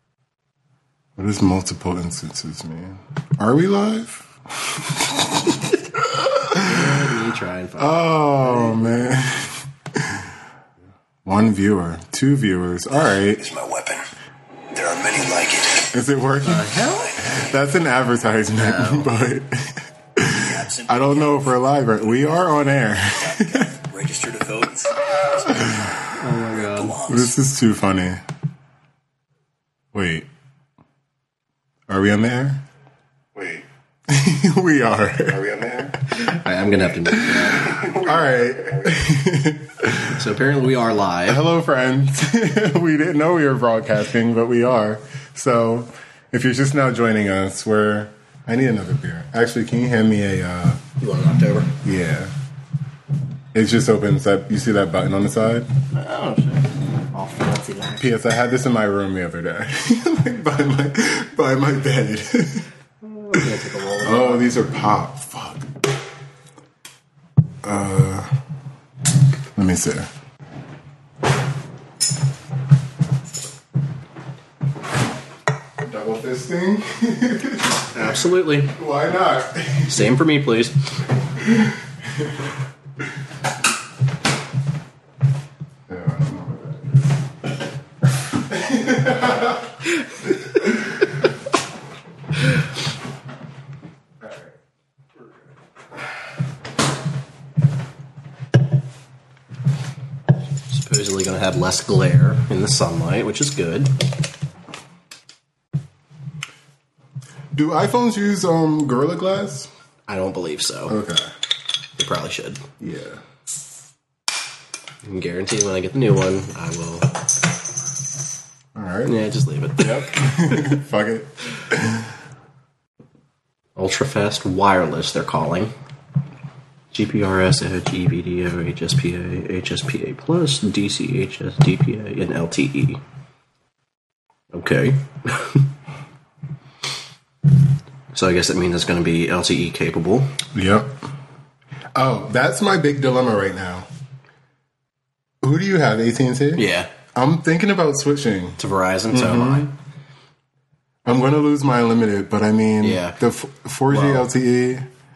what does multiple instances mean are we live Let me try and find oh man one viewer two viewers all right is my weapon. Is it working? That's an advertisement, but I don't know if we're live. Right? We are on air. register to vote. Oh my god. this is too funny. Wait, are we on the air? Wait, we are. are we on there? Alright, I'm gonna have to move that. All right. So apparently we are live. Hello, friends. we didn't know we were broadcasting, but we are. So, if you're just now joining us, we're. I need another beer. Actually, can you hand me a? Uh, You want an October? yeah. It just opens up. You see that button on the side? Oh shit. All fancy. P.S. I had this in my room the other day, like by my by my bed. I'm gonna take a roll. oh, these are pop. Fuck. Uh, let me see. Double fisting? Absolutely. Why not? Same for me, please. Yeah, I don't know what that is. Supposedly gonna have less glare in the sunlight, which is good. Do iPhones use um Gorilla Glass? I don't believe so. Okay. They probably should. Yeah. I can guarantee when I get the new one, I will. All right. Yeah, just leave it. Yep. Fuck it. Ultra fast wireless, they're calling. GPRS, Edge, EVDO, HSPA, HSPA Plus, DCHS, DPA, and LTE. Okay. so I guess that means it's going to be LTE capable. Yep. Oh, that's my big dilemma right now. Who do you have? AT and T. Yeah. I'm thinking about switching. To Verizon, so mm-hmm. am I. I'm going to lose my unlimited, but I mean, Yeah. the f- 4G Well- LTE.